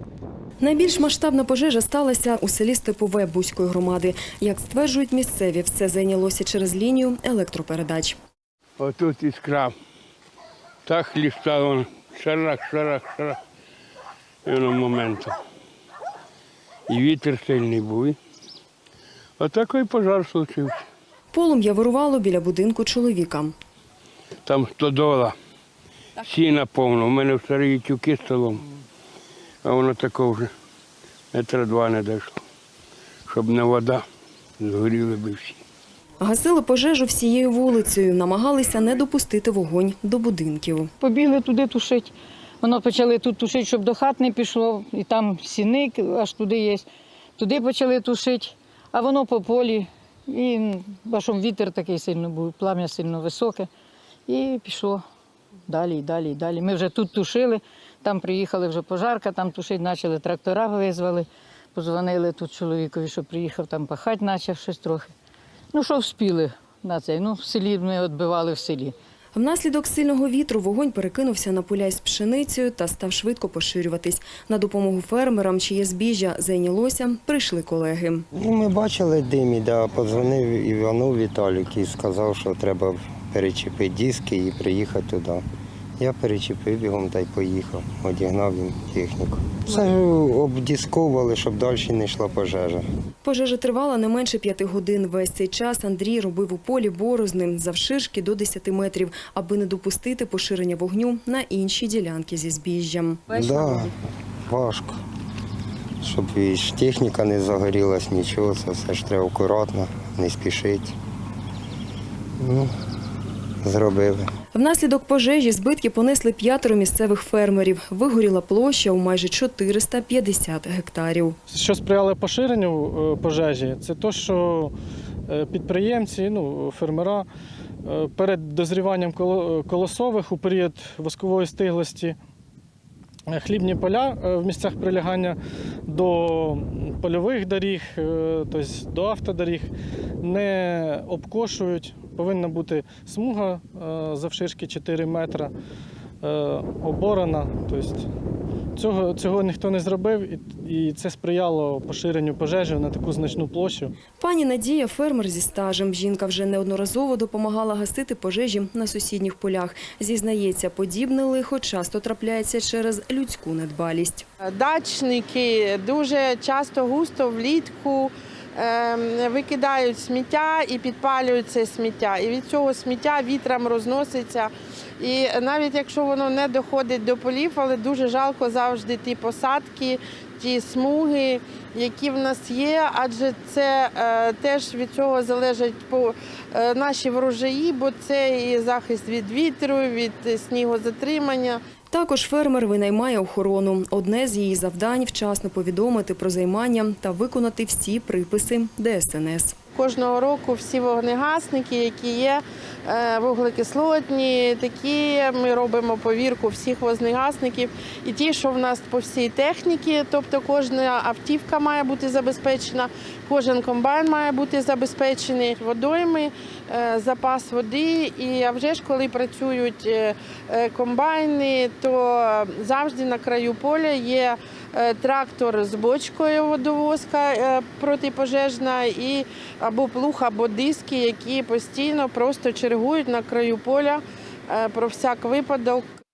Найбільш масштабна пожежа сталася у селі Степове Бузької громади. Як стверджують місцеві, все зайнялося через лінію електропередач. Отут іскра. Так хлістало, шарах, шарах, шарах. І воно моментом. І вітер сильний був. Отакий пожар случився. Полум'я вирувало біля будинку чоловіка. Там стодола, сіна повно. У мене в старій тюки столом. А воно тако вже метра два не дійшло. Щоб не вода, згоріли би всі. Гасили пожежу всією вулицею, намагалися не допустити вогонь до будинків. Побігли туди тушити. Воно почали тут тушити, щоб до хат не пішло, і там сіник аж туди є. Туди почали тушити, а воно по полі. І бачом вітер такий сильно був, плам'я сильно високе. І пішло далі, і далі, і далі. Ми вже тут тушили, там приїхали вже пожарка, там тушити почали, трактора визвали, позвонили тут чоловікові, що приїхав там пахати, почав щось трохи. Ну, що вспіли на цей? Ну, в селі ми відбивали в селі. Внаслідок сильного вітру вогонь перекинувся на поля із пшеницею та став швидко поширюватись. На допомогу фермерам, чиє збіжжя зайнялося, прийшли колеги. Ну, ми бачили дим, да, подзвонив Івану Віталік і сказав, що треба перечепити диски і приїхати туди. Я перечепив бігом та й поїхав, одігнав їм техніку. Все обдісковували, щоб далі не йшла пожежа. Пожежа тривала не менше п'яти годин. Весь цей час Андрій робив у полі борозним завширшки до 10 метрів, аби не допустити поширення вогню на інші ділянки зі збіжжям. Да, важко. Щоб і ж техніка не загорілась, нічого, це все ж треба акуратно, не спішити. Ну, зробили. Внаслідок пожежі збитки понесли п'ятеро місцевих фермерів. Вигоріла площа у майже 450 гектарів. Що сприяло поширенню е, пожежі, це те, що е, підприємці, ну, фермера е, перед дозріванням коло- колосових у період воскової стиглості хлібні поля в місцях прилягання до польових доріг, тобто до автодоріг, не обкошують. Повинна бути смуга е, завширшки 4 метри, е, оборона. Тобто Цього, цього ніхто не зробив, і, і це сприяло поширенню пожежі на таку значну площу. Пані Надія фермер зі стажем. Жінка вже неодноразово допомагала гасити пожежі на сусідніх полях. Зізнається, подібне лихо часто трапляється через людську недбалість. Дачники дуже часто густо влітку викидають сміття і підпалюють це сміття. І від цього сміття вітром розноситься. І навіть якщо воно не доходить до полів, але дуже жалко завжди ті посадки, ті смуги, які в нас є, адже це е, теж від цього залежать по е, наші врожаї, бо це і захист від вітру, від снігозатримання. Також фермер винаймає охорону. Одне з її завдань вчасно повідомити про займання та виконати всі приписи ДСНС. Кожного року всі вогнегасники, які є е, вуглекислотні, такі ми робимо повірку всіх вогнегасників. І ті, що в нас по всій техніці, тобто кожна автівка має бути забезпечена, кожен комбайн має бути забезпечений водойми, е, запас води. І а вже ж коли працюють е, комбайни, то завжди на краю поля є трактор з бочкою водовозка е, протипожежна і або плуг, або диски, які постійно просто чергують на краю поля е, про всяк випадок.